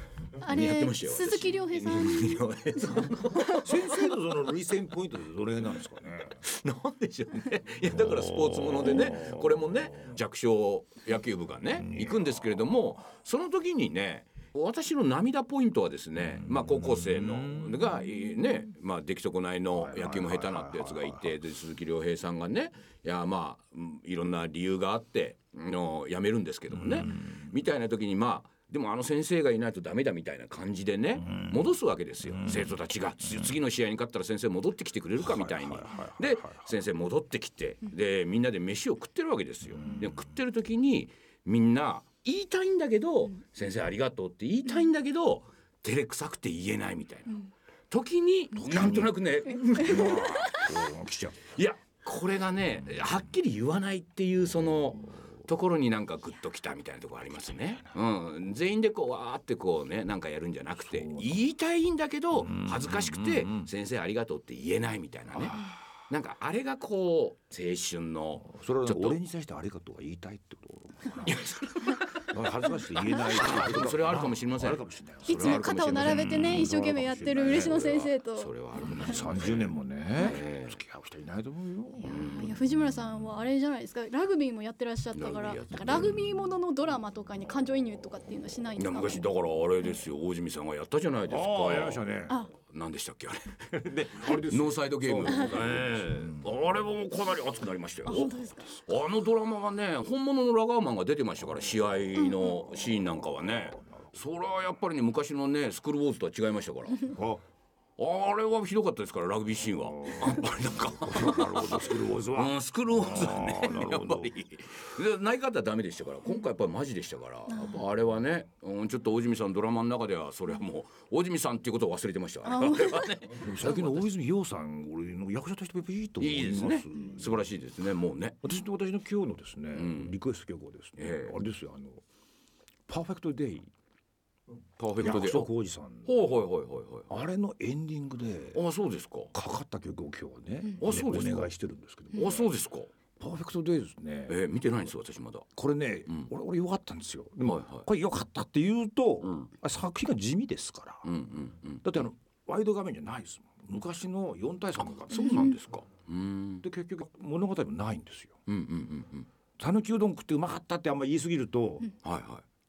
あやってれましたよ。鈴木亮平さん鈴木亮平さん先生のその涙腺ポイントってどれなんですかね なんでしょうね。いやだからスポーツものでね、これもね弱小野球部がね行くんですけれども、その時にね。私の涙ポイントはですね、まあ高校生のがいいね、まあ出来損ないの野球も下手なってやつがいて、で鈴木亮平さんがね、いやまあうんいろんな理由があっての辞めるんですけどもね、みたいな時にまあでもあの先生がいないとダメだみたいな感じでね戻すわけですよ生徒たちがつ次の試合に勝ったら先生戻ってきてくれるかみたいにで先生戻ってきてでみんなで飯を食ってるわけですよで食ってる時にみんな言いたいんだけど先生ありがとうって言いたいんだけど照れくさくて言えないみたいな時になんとな くねきちゃういやこれがねはっきり言わないっていうそのところになんかグッときたみたいなところありますね。うん、全員でこうわーってこうねなんかやるんじゃなくて言いたいんだけど恥ずかしくて「先生ありがとう」って言えないみたいなね。なんかあれがこう青春のそれはねちょっと俺に対してありがとうが言いたいってことかな恥ずかしくて言えないあ でもそれはあるかもしれませんあるかもしれないいつも肩を並べてね一生懸命やってる嬉野先生そとれはあるかもしれない30年もねえ付き合う人いないと思うよ。いや藤村さんはあれじゃないですかラグビーもやってらっしゃったからラグビーやってなんたかラグビーもののドラマとかに感情移入とかっていうのはしないんいでやすか昔だからあれですよ大泉さんがやったじゃないですか。ねあ何 でしたっけあれ。で、あれですよノーサイドゲーム。ええあれはもうかなり熱くなりましたよあ。本当ですかあのドラマがね本物のラガーマンが出てましたから試合のシーンなんかはねそれはやっぱりね昔のねスクールウォーズとは違いましたからあ、あれはひどかったですからラグビーシーンはやっぱりなんか、なるほど、スクールウォーズうは。ん、スクールウォーズはねあーなるやほっどぱりでない方はダメでしたから今回やっぱりマジでしたからやっぱあれはね、うん、ちょっと大泉さんのドラマの中ではそれはもう大泉さんっていうことを忘れてましたあれはね最近の大泉洋さん、俺の役者としていいと思いいいですまねす。素晴らしいですねもうね私と私の今日のですね、リクエスト曲はですえねえ、あれですよ、あの。パーフェクトデイ、パーフェクト役で所広司さん。ほうほいほいほいほいあれのエンディングで。あそうですかかかった曲を今日はね、うんあそうですおか願いしてるんですけども、あそうですかパーフェクトデイですねえー見てないんですよ私まだこれね、ん俺俺良かったんですよでも、はいはいこれ良かったって言うと、んあ作品が地味ですから、うんうんうんだってあのワイド画面じゃないですもん昔の4対3とかそうなんですかうんで結局物語もないんですようんうんうんうん讃岐うどん食ってうまかったってあんま言い過ぎると、はいは